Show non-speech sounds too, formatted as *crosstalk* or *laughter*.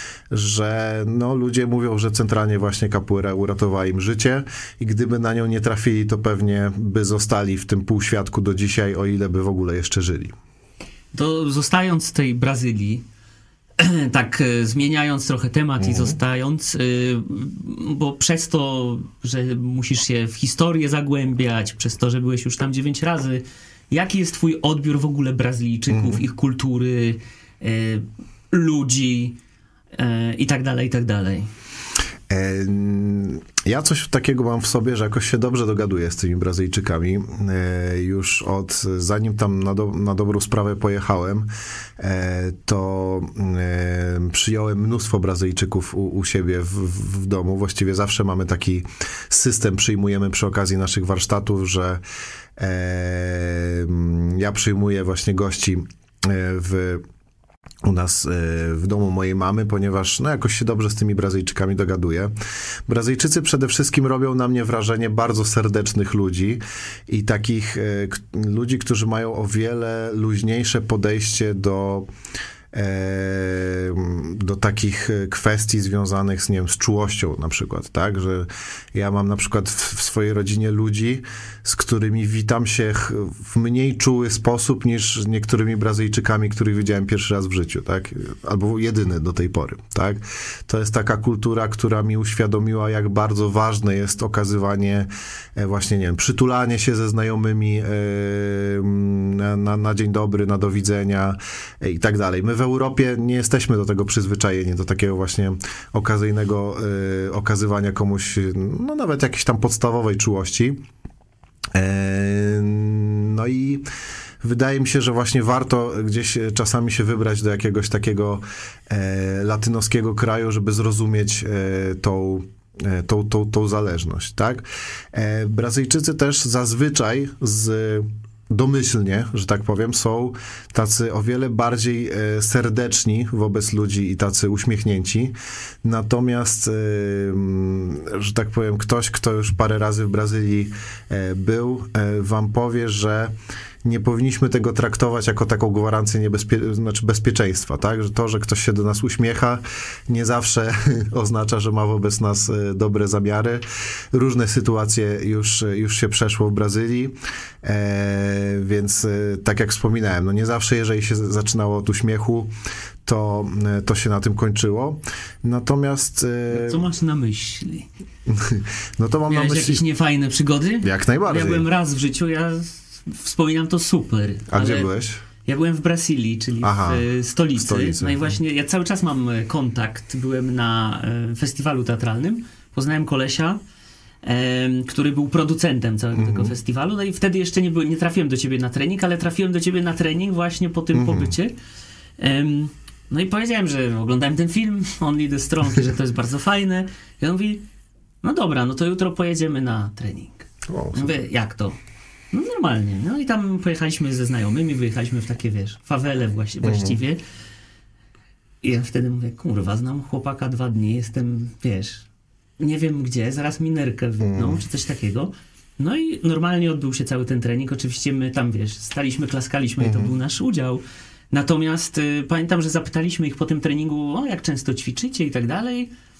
że no, ludzie mówią, że centralnie właśnie capoeira uratowała im życie i gdyby na nią nie trafili, to pewnie by zostali w tym półświadku do dzisiaj, o ile by w ogóle jeszcze żyli. To zostając w tej Brazylii, *clears throat* tak e, zmieniając trochę temat i Mhm. zostając, y, bo przez to, że musisz się w historię zagłębiać, przez to, że byłeś już tam dziewięć razy, jaki jest twój odbiór w ogóle Brazylijczyków, Mhm. ich kultury, y, ludzi i tak dalej, i tak dalej? Ja coś takiego mam w sobie, że jakoś się dobrze dogaduję z tymi Brazylijczykami. E, Już od, zanim tam na, do, na dobrą sprawę pojechałem, e, to przyjąłem mnóstwo Brazylijczyków u, u siebie w, w, domu. Właściwie zawsze mamy taki system, przyjmujemy przy okazji naszych warsztatów, że ja przyjmuję właśnie gości e, w u nas e, w domu mojej mamy, ponieważ no, jakoś się dobrze z tymi Brazylijczykami dogaduję. Brazylijczycy przede wszystkim robią na mnie wrażenie bardzo serdecznych ludzi i takich e, ludzi, którzy mają o wiele luźniejsze podejście do do takich e, kwestii związanych z, nie wiem, z czułością na przykład, tak, że ja mam na przykład w, w swojej rodzinie ludzi, z którymi witam się w mniej czuły sposób niż z niektórymi Brazylijczykami, których widziałem pierwszy raz w życiu, tak, albo jedyny do tej pory, tak. To jest taka kultura, która mi uświadomiła, jak bardzo ważne jest okazywanie e, właśnie, nie wiem, przytulanie się ze znajomymi na, na, na dzień dobry, na do widzenia e, i tak dalej. My Europie nie jesteśmy do tego przyzwyczajeni, do takiego właśnie okazyjnego e, okazywania komuś, no nawet jakiejś tam podstawowej czułości. E, No i wydaje mi się, że właśnie warto gdzieś czasami się wybrać do jakiegoś takiego e, latynoskiego kraju, żeby zrozumieć e, tą, e, tą, tą, tą zależność, tak? E, Brazylijczycy też zazwyczaj z domyślnie, że tak powiem, są tacy o wiele bardziej e, serdeczni wobec ludzi i tacy uśmiechnięci. Natomiast, e, że tak powiem, ktoś, kto już parę razy w Brazylii e, był, wam powie, że nie powinniśmy tego traktować jako taką gwarancję niebezpie- znaczy bezpieczeństwa, tak? Że to, że ktoś się do nas uśmiecha, nie zawsze *laughs* oznacza, że ma wobec nas e, dobre zamiary. Różne sytuacje już, już się przeszło w Brazylii, e, więc e, tak jak wspominałem, no nie zawsze, jeżeli się zaczynało od uśmiechu, to, e, to się na tym kończyło. Natomiast, e, Co masz na myśli? *laughs* no to mam na Miałeś myśli... jakieś niefajne przygody? Jak najbardziej. Ja byłem raz w życiu, ja wspominam to super. A gdzie byłeś? Ja byłem w Brazylii, czyli Aha, w e, stolicy. stolicy. No i właśnie ja cały czas mam e, kontakt. Byłem na e, festiwalu teatralnym. Poznałem kolesia, który był producentem całego Mhm. tego festiwalu. No i wtedy jeszcze nie, nie trafiłem do ciebie na trening, ale trafiłem do ciebie na trening właśnie po tym Mhm. pobycie. Em, no i powiedziałem, że oglądałem ten film, Only the Strong, że to jest bardzo fajne. I on mówi, no dobra, no to jutro pojedziemy na trening. Ja Mówię, jak to? No normalnie. No i tam pojechaliśmy ze znajomymi, wyjechaliśmy w takie, wiesz, fawele właśnie, Mhm. właściwie. I ja wtedy mówię, kurwa, znam chłopaka dwa dni, jestem, wiesz, nie wiem gdzie, zaraz minerkę wypną, Mhm. czy coś takiego. No i normalnie odbył się cały ten trening. Oczywiście my tam, wiesz, staliśmy, klaskaliśmy i Mhm. to był nasz udział. Natomiast y, pamiętam, że zapytaliśmy ich po tym treningu, o jak często ćwiczycie i tak dalej.